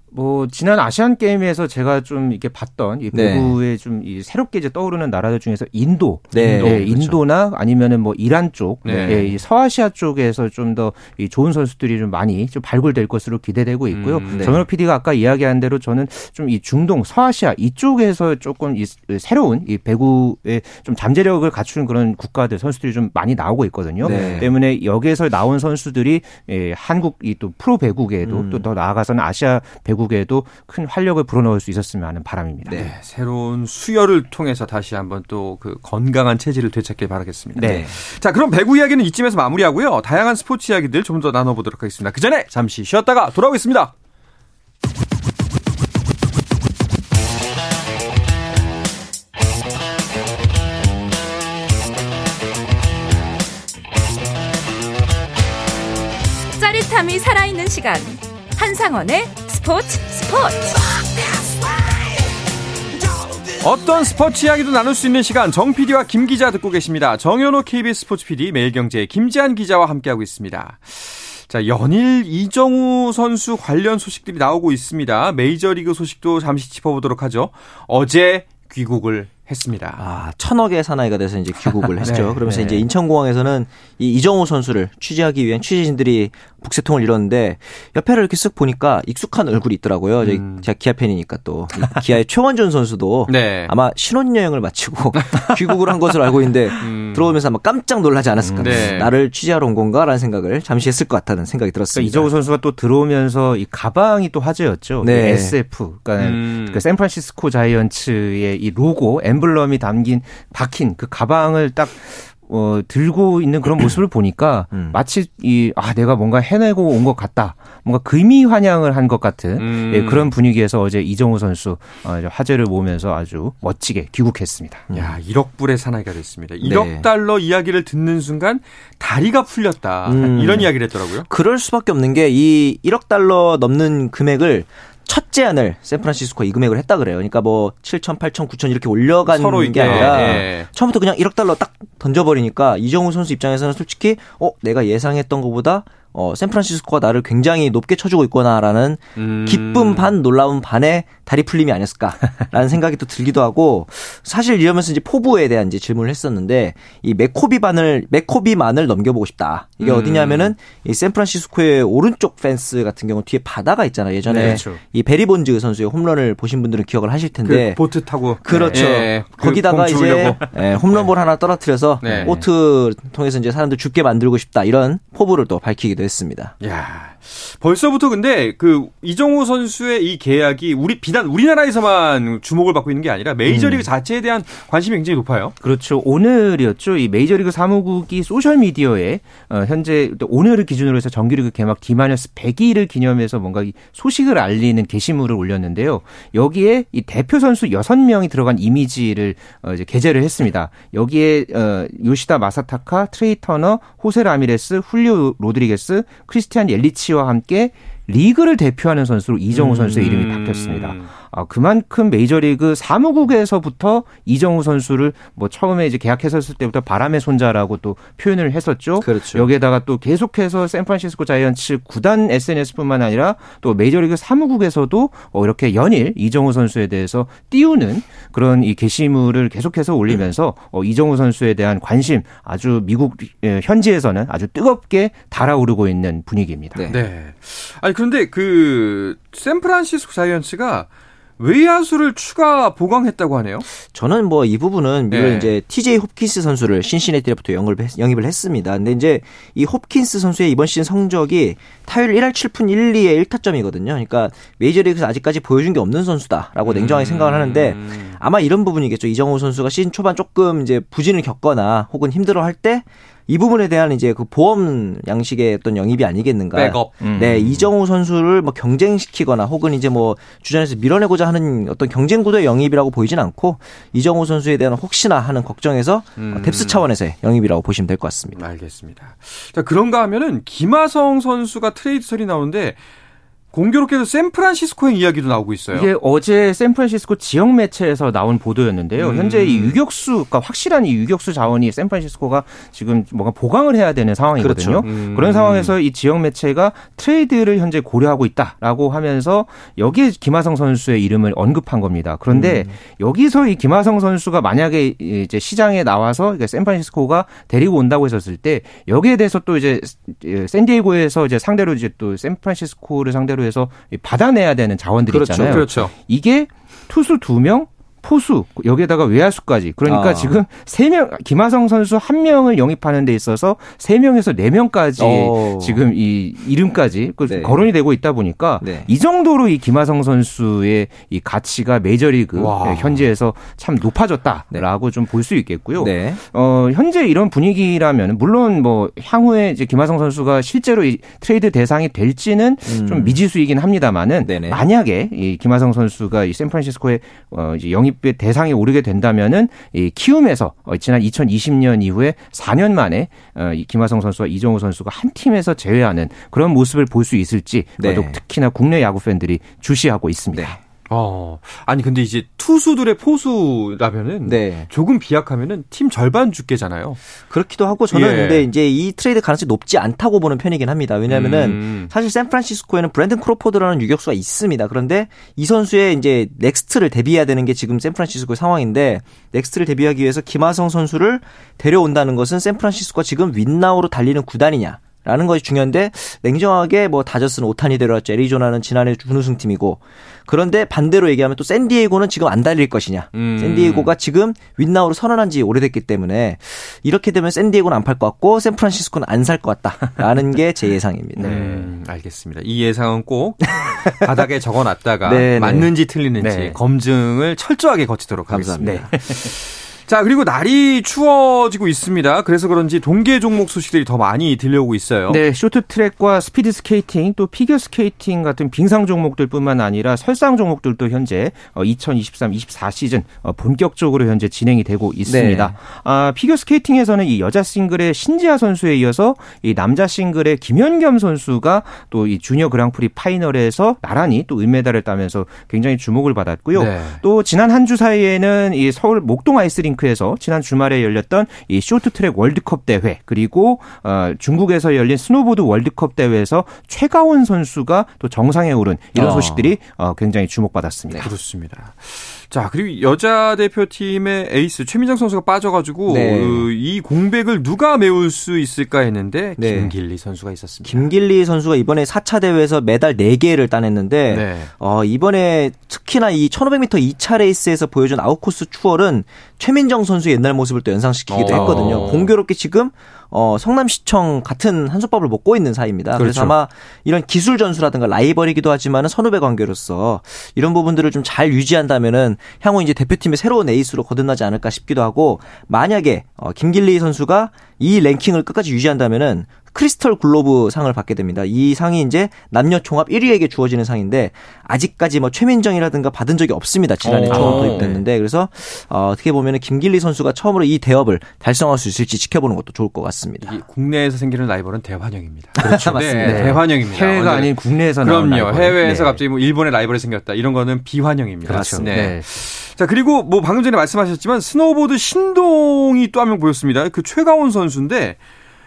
뭐 지난 아시안 게임에서 제가 좀 이렇게 봤던 이 배구에 네. 좀이 새롭게 이제 떠오르는 나라들 중에서 인도, 네, 인도, 네, 그렇죠. 인도나 아니면은 뭐 이란 쪽, 네. 예, 이 서아시아 쪽에서 좀 더 이 좋은 선수들이 좀 많이 좀 발굴될 것으로 기대되고 있고요. 음, 네. 정현호 PD가 아까 이야기한 대로 저는 좀 이 중동, 서아시아 이쪽에서 조금 이 새로운 이 배구에 좀 잠재력을 갖추는 그런 국가들 선수들이 좀 많이 나오고 있거든요. 네. 때문에 여기에서 나온 선수들이 예, 한국 이 또 프로 배구계에도 음. 또더 나아가서는 아시아 배구 대국에도 큰 활력을 불어넣을 수 있었으면 하는 바람입니다. 네, 새로운 수혈을 통해서 다시 한번 또 그 건강한 체질을 되찾길 바라겠습니다. 네. 자, 그럼 배구 이야기는 이쯤에서 마무리하고요. 다양한 스포츠 이야기들 좀 더 나눠보도록 하겠습니다. 그 전에 잠시 쉬었다가 돌아오겠습니다. 짜릿함이 살아있는 시간 한상원의 스포츠 스포츠 어떤 스포츠 이야기도 나눌 수 있는 시간 정 PD와 김 기자 듣고 계십니다. 정현호 KBS 스포츠 PD 매일경제 김지한 기자와 함께하고 있습니다. 자, 연일 이정우 선수 관련 소식들이 나오고 있습니다. 메이저리그 소식도 잠시 짚어보도록 하죠. 어제 귀국을 했습니다. 아, 천억의 사나이가 돼서 이제 귀국을 했죠. 네, 그러면서 네. 이제 인천공항에서는 이 이정우 선수를 취재하기 위한 취재진들이 북새통을 이뤘는데 옆에를 이렇게 쓱 보니까 익숙한 얼굴이 있더라고요. 음. 제가 기아 팬이니까 또 기아의 최원준 선수도 네. 아마 신혼여행을 마치고 귀국을 한 것으로 알고 있는데 음. 들어오면서 아마 깜짝 놀라지 않았을까. 네. 나를 취재하러 온 건가라는 생각을 잠시 했을 것 같다는 생각이 들었습니다. 그러니까 이정우 선수가 또 들어오면서 이 가방이 또 화제였죠. 네. SF, 그러니까 음. 그 샌프란시스코 자이언츠의 이 로고, 엠블럼이 담긴 박힌 그 가방을 딱 어, 들고 있는 그런 모습을 보니까 음. 마치 이, 아, 내가 뭔가 해내고 온 것 같다. 뭔가 금이 환영을 한 것 같은 음. 예, 그런 분위기에서 어제 이정우 선수 어, 화제를 모으면서 아주 멋지게 귀국했습니다. 야, 1억 불의 사나이가 됐습니다. 1억 네. 달러 이야기를 듣는 순간 다리가 풀렸다. 음. 이런 이야기를 했더라고요. 그럴 수밖에 없는 게 이 1억 달러 넘는 금액을 첫 제안을 샌프란시스코 이 금액을 했다 그래요. 그러니까 뭐 7천, 8천, 9천 이렇게 올려간 서로 게 아니라 예. 처음부터 그냥 1억 달러 딱 던져버리니까 이정우 선수 입장에서는 솔직히 어 내가 예상했던 것보다 어, 샌프란시스코가 나를 굉장히 높게 쳐주고 있구나라는 음. 기쁨 반 놀라운 반의 다리 풀림이 아니었을까라는 생각이 또 들기도 하고 사실 이러면서 이제 포부에 대한 이제 질문을 했었는데 이 메코비 반을 메코비 만을 넘겨보고 싶다. 이게 음. 어디냐면은 이 샌프란시스코의 오른쪽 펜스 같은 경우 뒤에 바다가 있잖아요. 예전에 네, 그렇죠. 이 베리본즈 선수의 홈런을 보신 분들은 기억을 하실 텐데 그 보트 타고 그렇죠. 네. 거기다가 그 이제 네, 홈런볼 하나 떨어뜨려서 네. 보트 통해서 이제 사람들 죽게 만들고 싶다 이런 포부를 또 밝히기도 했습니다. 야. 벌써부터 근데 그 이정우 선수의 이 계약이 우리 비단 우리나라에서만 주목을 받고 있는 게 아니라 메이저리그 음. 자체에 대한 관심이 굉장히 높아요. 그렇죠. 오늘이었죠. 이 메이저리그 사무국이 소셜 미디어에 어, 현재 오늘을 기준으로 해서 정규리그 개막 D-100일을 기념해서 뭔가 이 소식을 알리는 게시물을 올렸는데요. 여기에 이 대표 선수 6명이 들어간 이미지를 어, 이제 게재를 했습니다. 여기에 어, 요시다 마사타카, 트레이 터너, 호세 라미레스, 훌리오 로드리게스, 크리스티안 옐리치와 함께 리그를 대표하는 선수로 이정우 선수의 이름이 바뀌었습니다. 아, 그만큼 메이저리그 사무국에서부터 이정우 선수를 뭐 처음에 이제 계약했었을 때부터 바람의 손자라고 또 표현을 했었죠. 그렇죠. 여기에다가 또 계속해서 샌프란시스코 자이언츠 구단 SNS뿐만 아니라 또 메이저리그 사무국에서도 어, 이렇게 연일 이정우 선수에 대해서 띄우는 그런 이 게시물을 계속해서 올리면서 어, 이정우 선수에 대한 관심 아주 미국 예, 현지에서는 아주 뜨겁게 달아오르고 있는 분위기입니다. 네. 네. 아니 그런데 그 샌프란시스코 자이언츠가 외야수를 추가 보강했다고 하네요. 저는 뭐 이 부분은 물론 네. 이제 TJ 홉킨스 선수를 신시내티로부터 영입을, 영입을 했습니다. 근데 이제 이 홉킨스 선수의 이번 시즌 성적이 타율 1할 7푼 1, 2의 1타점이거든요. 그러니까 메이저리그에서 아직까지 보여준 게 없는 선수다라고 냉정하게 음. 생각을 하는데 아마 이런 부분이겠죠. 이정우 선수가 시즌 초반 조금 이제 부진을 겪거나 혹은 힘들어할 때 이 부분에 대한 이제 그 보험 양식의 어떤 영입이 아니겠는가. 백업. 음. 네, 이정우 선수를 뭐 경쟁시키거나 혹은 이제 뭐 주전에서 밀어내고자 하는 어떤 경쟁 구도의 영입이라고 보이진 않고 이정우 선수에 대한 혹시나 하는 걱정에서 음. 뎁스 차원에서의 영입이라고 보시면 될 것 같습니다. 알겠습니다. 자, 그런가 하면은 김하성 선수가 트레이드 설이 나오는데 공교롭게도 샌프란시스코의 이야기도 나오고 있어요. 이게 어제 샌프란시스코 지역 매체에서 나온 보도였는데요. 음. 현재 이 유격수, 그러니까 확실한 이 유격수 자원이 샌프란시스코가 지금 뭔가 보강을 해야 되는 상황이거든요. 그렇죠. 음. 그런 상황에서 이 지역 매체가 트레이드를 현재 고려하고 있다라고 하면서 여기에 김하성 선수의 이름을 언급한 겁니다. 그런데 음. 여기서 이 김하성 선수가 만약에 이제 시장에 나와서 샌프란시스코가 데리고 온다고 했었을 때 여기에 대해서 또 이제 샌디에고에서 이제 상대로 이제 또 샌프란시스코를 상대로 해서 받아내야 되는 자원들이 그렇죠, 있잖아요. 그렇죠. 이게 투수 두명 포수 여기에다가 외야수까지 그러니까 아. 지금 세 명 김하성 선수 한 명을 영입하는 데 있어서 세 명에서 네 명까지 어. 지금 이 이름까지 그 네. 거론이 되고 있다 보니까 네. 이 정도로 이 김하성 선수의 이 가치가 메이저리그 와. 현지에서 참 높아졌다라고 네. 좀볼 수 있겠고요. 네. 어 현재 이런 분위기라면 물론 뭐 향후에 이제 김하성 선수가 실제로 이 트레이드 대상이 될지는 음. 좀 미지수이긴 합니다만은. 만약에 이 김하성 선수가 이 샌프란시스코에 어 이제 영입 영입의 대상에 오르게 된다면은 이 키움에서 어, 지난 2020년 이후에 4년 만에 어, 이 김하성 선수와 이정우 선수가 한 팀에서 제외하는 그런 모습을 볼 수 있을지 네. 특히나 국내 야구 팬들이 주시하고 있습니다. 네. 어. 아니 근데 이제 투수들의 포수라면은 네. 조금 비약하면은 팀 절반 죽게잖아요. 그렇기도 하고 저는 예. 근데 이제 이 트레이드 가능성이 높지 않다고 보는 편이긴 합니다. 왜냐면은 음. 사실 샌프란시스코에는 브랜든 크로포드라는 유격수가 있습니다. 그런데 이 선수의 이제 넥스트를 대비해야 되는 게 지금 샌프란시스코의 상황인데 넥스트를 대비하기 위해서 김하성 선수를 데려온다는 것은 샌프란시스코가 지금 윈나우로 달리는 구단이냐 라는 것이 중요한데 냉정하게 뭐 다저스는 오타니 데려왔죠. 애리조나는 지난해 준우승 팀이고 그런데 반대로 얘기하면 또 샌디에고는 지금 안 달릴 것이냐. 음. 샌디에고가 지금 윈나우로 선언한 지 오래됐기 때문에 이렇게 되면 샌디에고는 안 팔 것 같고 샌프란시스코는 안 살 것 같다라는 게 제 예상입니다. 네. 음, 알겠습니다. 이 예상은 꼭 바닥에 적어놨다가 네, 네. 맞는지 틀리는지 네. 검증을 철저하게 거치도록 하겠습니다. 감사합니다. 자, 그리고 날이 추워지고 있습니다. 그래서 그런지 동계 종목 소식들이 더 많이 들려오고 있어요. 네, 쇼트트랙과 스피드 스케이팅 또 피겨 스케이팅 같은 빙상 종목들뿐만 아니라 설상 종목들도 현재 2023-24 어, 시즌 어, 본격적으로 현재 진행이 되고 있습니다. 네. 아, 피겨 스케이팅에서는 이 여자 싱글의 신지아 선수에 이어서 이 남자 싱글의 김현겸 선수가 또 이 주니어 그랑프리 파이널에서 나란히 또 은메달을 따면서 굉장히 주목을 받았고요. 네. 또 지난 한 주 사이에는 이 서울 목동 아이스링 링크에서 지난 주말에 열렸던 이 쇼트트랙 월드컵 대회 그리고 어, 중국에서 열린 스노보드 월드컵 대회에서 최가원 선수가 또 정상에 오른 이런 아. 소식들이 어, 굉장히 주목받았습니다. 네. 그렇습니다. 자, 그리고 여자 대표팀의 에이스 최민정 선수가 빠져가지고 네. 그 이 공백을 누가 메울 수 있을까 했는데 네. 김길리 선수가 있었습니다. 김길리 선수가 이번에 4차 대회에서 메달 4개를 따냈는데 네. 어, 이번에 특히나 이 1500m 2차 레이스에서 보여준 아웃코스 추월은 최민 정 선수의 옛날 모습을 또 연상시키기도 어. 했거든요. 공교롭게 지금 어, 성남시청 같은 한솥밥을 먹고 있는 사이입니다. 그렇죠. 그래서 아마 이런 기술 전수라든가 라이벌이기도 하지만은 선후배 관계로서 이런 부분들을 좀 잘 유지한다면은 향후 이제 대표팀의 새로운 에이스로 거듭나지 않을까 싶기도 하고 만약에 어, 김길리 선수가 이 랭킹을 끝까지 유지한다면은 크리스털 글로브 상을 받게 됩니다. 이 상이 이제 남녀 총합 1위에게 주어지는 상인데 아직까지 뭐 최민정이라든가 받은 적이 없습니다. 지난해 어. 처음 도입됐는데 그래서 어, 어떻게 보면 김길리 선수가 처음으로 이 대업을 달성할 수 있을지 지켜보는 것도 좋을 것 같습니다. 국내에서 생기는 라이벌은 대환영입니다. 그렇죠. 맞습니다. 네, 대환영입니다. 해외가 아닌 국내에서 그럼요. 해외에서 네. 갑자기 뭐 일본의 라이벌이 생겼다 이런 거는 비환영입니다. 그렇죠. 네. 네. 자 그리고 뭐 방금 전에 말씀하셨지만 스노보드 신동이 또 한 명 보였습니다. 그 최가원 선수인데